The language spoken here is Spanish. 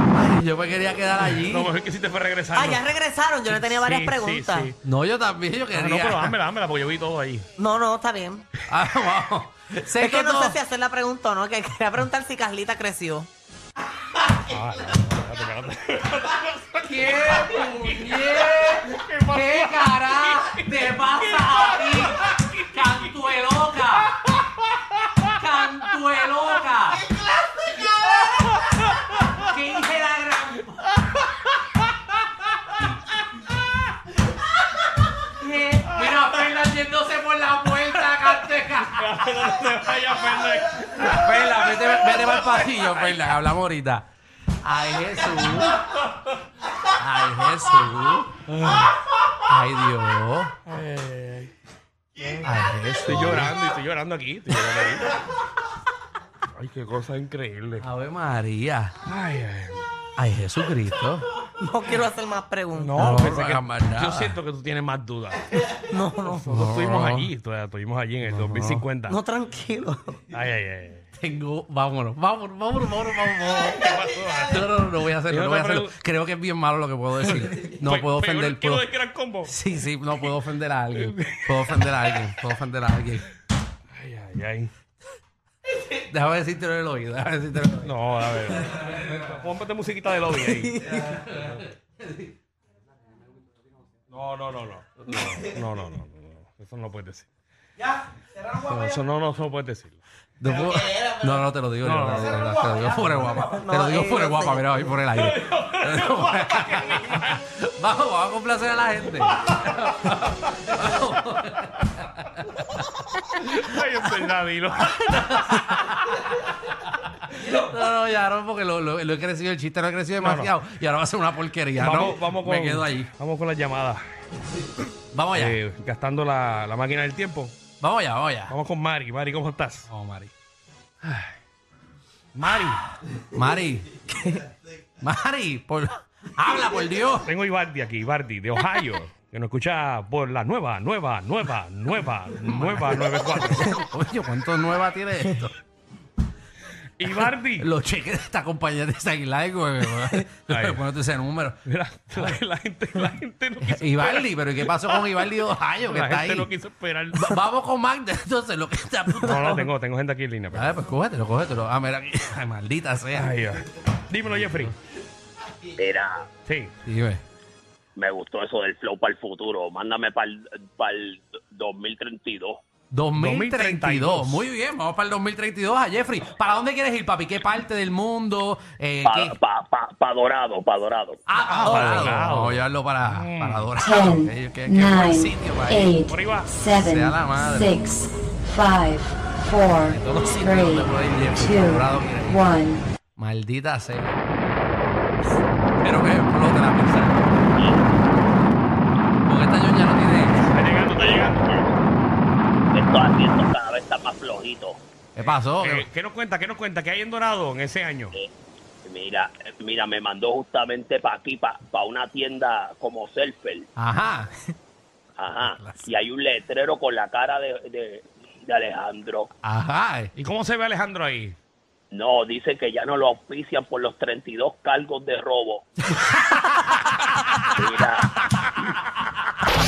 Ay, yo me quería quedar allí. lo mejor que hiciste fue regresar. Ah, ya regresaron. Yo le tenía varias Sí, sí, preguntas. sí. No, yo también, yo quería. no, pero dámela, dámela, porque yo vi todo ahí. No, no, está bien. Ah, wow. Sé Es que no todo- sé si hacer la pregunta o no. Que quería preguntar si Carlita creció. Ah, no, espérate, espérate. ¿Qué puñet? ¿Qué carajo te pasa a ti? ¡Cantueloca! ¡Cantueloca! ¡Qué clase ¡Qué hija de la gran... ¿Qué? Mira, Fernández yéndose por la puerta, canteca. No te vayas, Fernández. Fernández, vete, vete para el pasillo, Fernández, hablamos ahorita. Ay, Jesús. Ay, Jesús. Ay, Dios. Ay, Estoy Jesús. llorando, y estoy llorando aquí. Estoy llorando aquí. Ay, qué cosa increíble. Ave María. Ay, ay. Ay, Jesucristo. No quiero hacer más preguntas. No, No, pensé no que- hagas más nada. yo siento que tú tienes más dudas. No, no. Nosotros No, estuvimos no. allí, todavía estuvimos allí en el 2050. No, tranquilo. Ay, ay, ay. Tengo. Vámonos, vámonos, vámonos, vámonos, vámonos. ¿Qué pasó? No, no, no, no voy a hacerlo, Yo no voy a te hacerlo. pregun- Creo que es bien malo lo que puedo decir. No Pe- puedo peor ofender. que lo puedo- del Gran Combo. Sí, sí, no puedo ofender a alguien. Puedo ofender a alguien. Puedo ofender a alguien. Ay, ay, ay. Déjame decirte en el oído. Déjame decirte en el oído. No, a ver. Póngate musiquita de lobby ahí. No, no, no, no. No, no, no. no, no. Eso no puedes decir. Ya, no, eso no, no, eso no puedes decirlo. No, puedo- no, no, te lo digo. yo, No, no, no, no, te lo digo fuera de guapa. Te lo digo eh, fuera de no guapa. sé. Mira, voy por el aire. vamos, vamos a complacer a la gente. Ay, es verdad, dilo. No, no, ya no, porque lo, lo- lo he crecido, el chiste no ha crecido No, no. demasiado. Y ahora va a ser una porquería. Vamos, no, vamos con, Me quedo ahí. Vamos con las llamadas. Vamos allá. Eh, gastando la, la máquina del tiempo. Vamos allá, vamos allá. Vamos con Mari. Mari, ¿cómo estás? Vamos, Mari. Mari, Mari. Mari, por... habla, por Dios. tengo a Ibardi aquí, Ibardi, de Ohio, que nos escucha por la nueva, nueva, nueva, nueva, nueva 94. Oye, ¿cuánto nueva tiene esto? Ibardi. Los cheques de esta compañía de Saguilay, güey. Ay. Ponete ese número. Mira, la, la gente, la gente no quiso, Ivaldi, pero ¿y qué pasó con Ivaldi de Ohio que la está gente ahí? no quiso esperar. Va- Vamos con Magda, entonces, lo que está No, no, tengo, tengo gente aquí en línea. pero- A ver, pues cógetelo, cógetelo. Ah, mira, aquí. Ay, maldita sea. Ay, Dios. Dímelo, Jeffrey. Mira, Sí. Dime. me gustó eso del flow para el futuro. Mándame para el 2032. 2032. 2032. Muy bien, vamos para el 2032 a Ah, Jeffrey. ¿Para dónde quieres ir, papi? ¿Qué parte del mundo? Eh, ¿qué- Para Dorado, para Dorado. Ah, ah, para Dorado. Dorado. Vamos a llevarlo para, Mm. para Dorado. Ten, Que- que- que buen nine, sitio para ir. eight, Por ahí va. seven, Sea la madre. six, five, four, todos los sitios three, donde puede ir Jeffrey, two, Colorado, mira. one. Maldita sea. Pero que explote la pizza. Porque esta ñoña no tiene. Está llegando, está llegando. Estos asientos cada vez están más flojitos. ¿Qué pasó? Eh, ¿Qué nos cuenta? ¿Qué nos cuenta? ¿Qué hay en Dorado en ese año? Eh, Mira, eh, mira, me mandó justamente para aquí, para una tienda como Selfer. Ajá. Ajá. Y hay un letrero con la cara de, de- de Alejandro. Ajá. ¿Y cómo se ve Alejandro ahí? No, dice que ya no lo auspician por los 32 cargos de robo. Mira.